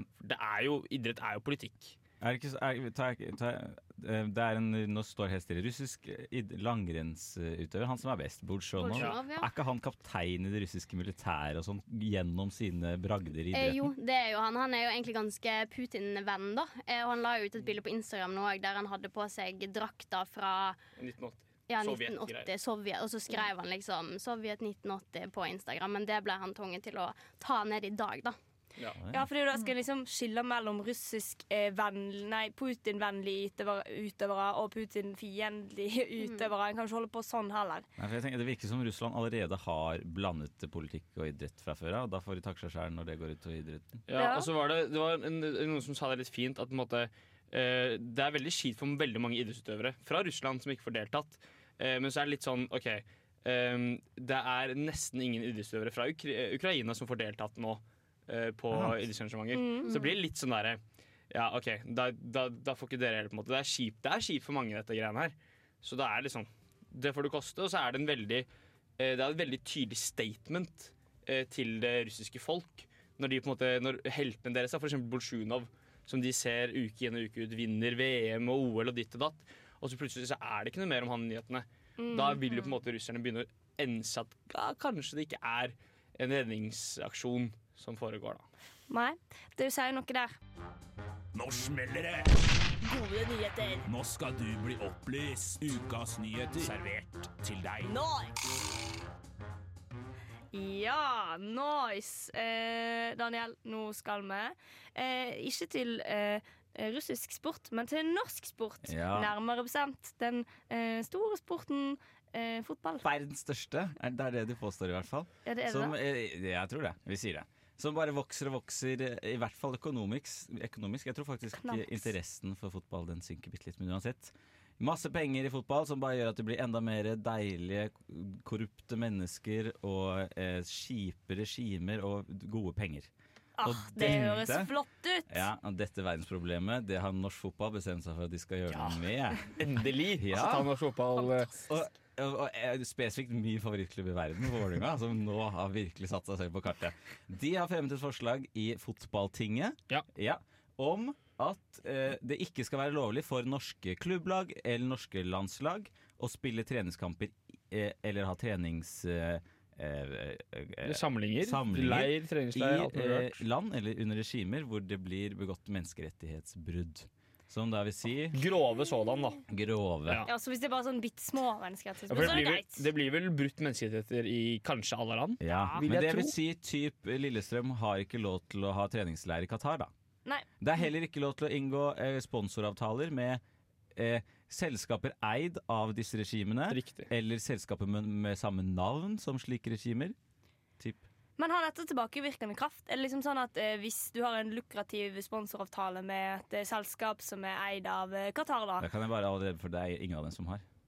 Det er jo, idrett er jo politikk. Er det ikke så er, tar jeg- tar jeg- eh, det er en, nå står det helt stille, russisk eh, id- langrennsutøver, han som er best, Bolsjunov. Bolsjunov, ja. Er ikke han kaptein i det russiske militæret og sånn, gjennom sine bragder i Eh, idretten? jo, det er jo han. Han er jo egentlig ganske Putin-venn, da. Eh, og han la jo ut Mm. et bilde på Instagram nå òg der han hadde på seg drakta fra 1980. ja, Sovjet-greier. 1980, Sovjet, og så skrev han liksom Sovjet 1980 på Instagram, men det ble han tvunget til å ta ned i dag, da. Ja. Ja, for det er jo da skal jeg liksom skille mellom russisk eh, venn- nei, Putin-vennlige utøver- utøvere og Putin-fiendtlige utøvere. En kan ikke holde på sånn heller. Nei, for jeg tenker, det virker som Russland allerede har blandet politikk og idrett fra før av. og Da får de takke seg sjøl når det går utover idretten. Ja, Ja. og så var det, det var en, noen som sa det litt fint, at på en måte, eh, det er veldig kjipt for veldig mange idrettsutøvere fra Russland som ikke får deltatt. Eh, men så er det litt sånn, ok, eh, det er nesten ingen idrettsutøvere fra Ukra Ukraina som får deltatt nå eh, på Ja. idrettsarrangementer. Så det blir litt sånn derre Ja, OK, da, da, da får ikke dere helt på en måte. Det er kjipt det er kjipt for mange, dette greiene her. Så det er liksom Det får det koste. Og så er det en veldig eh, Det er et veldig tydelig statement eh, til det russiske folk. Når, de på en måte, når heltene deres, da, for eksempel Bolsjunov, som de ser uke inn og uke ut, vinner VM og OL og ditt og datt, og så plutselig så er det ikke noe mer om han i nyhetene. Mm. Da vil jo på en måte russerne begynne å ense at ja, kanskje det ikke er en redningsaksjon som foregår, da. Nei, det sier noe der. Nå smeller det! Gode nyheter. Nå skal du bli opplyst. Ukas nyheter servert til deg. Ja, nice! Eh, Daniel, nå skal vi eh, ikke til eh, russisk sport, men til norsk sport. Ja. Nærmere bestemt den eh, store sporten eh, fotball. Verdens største, er- det er det de påstår i hvert fall. Ja, det er Som, det. eh, jeg tror det. Vi sier det. Som bare vokser og vokser, eh, i hvert fall økonomisk. økonomisk. Jeg tror faktisk Økonomisk. ikke interessen for fotball den synker bitte litt, men uansett. Masse penger i fotball som bare gjør at det blir enda mer deilige, korrupte mennesker og eh, kjipe regimer og gode penger. Ah, og det dette- høres flott ut! Ja, og Dette verdensproblemet det har norsk fotball bestemt seg for at de skal gjøre noe med. Endelig! Ja. Så tar norsk fotball eh, Og, og, og eh, spesifikt min favorittklubb i verden, Vålerenga, som nå har virkelig satt seg selv på kartet. De har fremmet et forslag i Fotballtinget Ja. om at eh, det ikke skal være lovlig for norske klubblag eller norske landslag å spille treningskamper eh, eller ha trenings... Eh, eh, eh, Samlinger, Samlinger. leir, i treningsleir, alt mulig eh, rart. land eller under regimer hvor det blir begått menneskerettighetsbrudd. Som da vil si Grove sådan, da. grove. Ja. Ja, så Hvis det er bare sånn bitt små mennesker, så Ja, er for det, det blir vel, greit. det blir vel brutt menneskerettigheter i kanskje alle land? Ja, Vil men jeg det vil tro. si typ Lillestrøm har ikke lov til å ha treningsleir i Qatar, da. Nei. Det er heller ikke lov til å inngå eh, sponsoravtaler med eh, selskaper eid av disse regimene, Riktig. eller selskaper med, med samme navn som slike regimer. Typ. Men har dette tilbakevirkende kraft? Er det liksom sånn at eh, Hvis du har en lukrativ sponsoravtale med et eh, selskap som er eid av eh, Qatar, da Da kan jeg bare allerede, for det er ingen av dem som har.